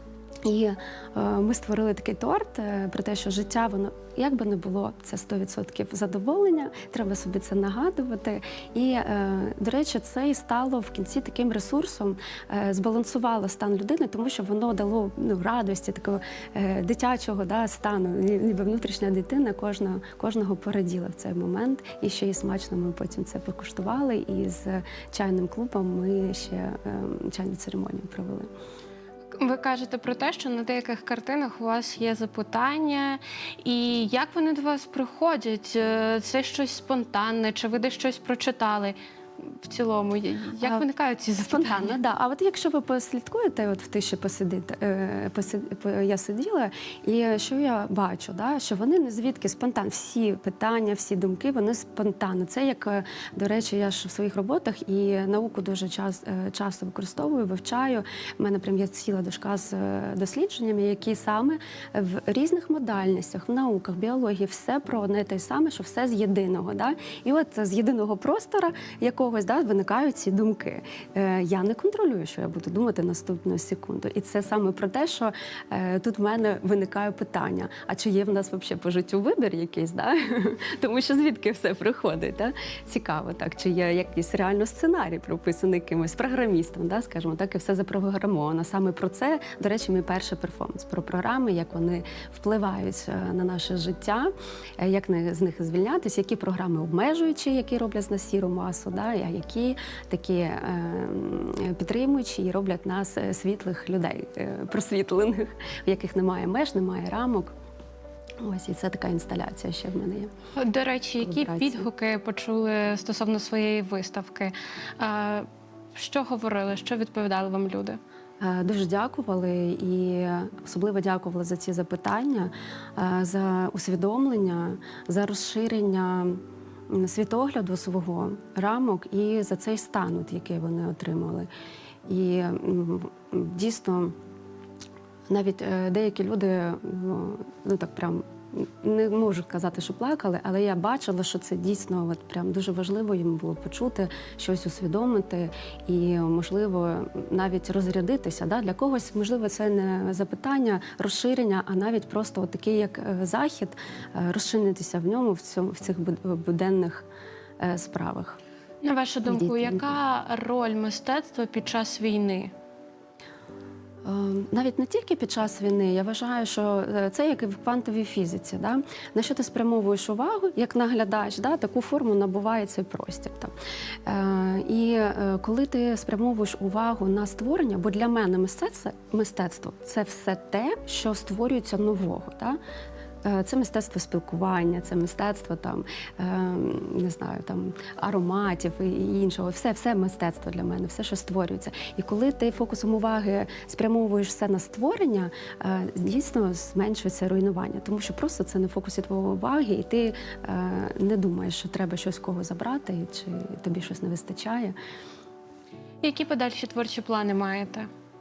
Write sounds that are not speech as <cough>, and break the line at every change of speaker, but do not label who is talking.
І е, ми створили такий торт е, про те, що життя воно як би не було, це 100% задоволення. Треба собі це нагадувати. І е, до речі, це і стало в кінці таким ресурсом, збалансувало стан людини, тому що воно дало ну, радості, такого дитячого да, стану. Ніби внутрішня дитина кожного, кожного пораділа в цей момент. І ще і смачно ми потім це покуштували. І з чайним клубом ми ще чайну церемонію провели.
Ви кажете про те, що на деяких картинах у вас є запитання, і як вони до вас приходять? Е, Це щось спонтанне, чи ви десь щось прочитали? В цілому, як виникають ці запитання?
Спонтанно, да. А от якщо ви послідкуєте, от в тиші посидите, е, посид- по- я сиділа, і що я бачу, да, що вони не звідки спонтанно. Всі питання, всі думки, вони спонтанно. Це як, е, до речі, я ж в своїх роботах і науку дуже час, е, часто використовую, вивчаю. У мене прям є ціла дошка з е, дослідженнями, які саме в різних модальностях, в науках, біології, все про одне те саме, що все з єдиного. Да? І от з єдиного простора якогось да, виникають ці думки. Е, я не контролюю, що я буду думати наступну секунду. І це саме про те, що е, тут в мене виникає питання: а чи є в нас взагалі по життю вибір якийсь? Да? <laughs> Тому що звідки все приходить? Да? Цікаво, так чи є якийсь реально сценарій прописаний якимось програмістом, да, скажімо так, і все запрограмовано. Саме про це, до речі, мій перший перформанс про програми, як вони впливають е, на наше життя, е, як з них звільнятися, які програми обмежуючі, які роблять з нас сіру масу, да, а які такі е, підтримуючі і роблять нас е, світлих людей, е, просвітлених, в яких немає меж, немає рамок. Ось і це така інсталяція ще в мене є.
До речі, які підгуки почули стосовно своєї виставки? Е, Що говорили, що відповідали вам люди?
Дуже дякували і особливо дякували за ці запитання, за усвідомлення, за розширення світогляду свого рамок і за цей стан, от, який вони отримали. І дійсно навіть е, деякі люди ну, ну так прям не можу казати, що плакали, але я бачила, що це дійсно от прям дуже важливо їм було почути, щось усвідомити і, можливо, навіть розрядитися. Да? Для когось, можливо, це не запитання, розширення, а навіть просто такий як е, захід, е, розчинитися в ньому, в цьому в цих буд- буденних е, справах.
На вашу думку,
Діти.
яка роль мистецтва під час війни?
Е, Навіть не тільки під час війни, я вважаю, що е, це як і в квантовій фізиці. Да? На що ти спрямовуєш увагу, як наглядач, да? таку форму набуває цей простір. Там. Е, і коли ти спрямовуєш увагу на створення, бо для мене мистецтво це все те, що створюється нового. Да? Е, Це мистецтво спілкування, це мистецтво там е, не знаю, там ароматів і іншого. Все, все мистецтво для мене, все, що створюється. І коли ти фокусом уваги спрямовуєш все на створення, е, дійсно зменшується руйнування, тому що просто це не фокусі твоєї уваги, і ти не думаєш, що треба щось кого забрати, чи тобі щось не вистачає.
Які подальші творчі плани маєте?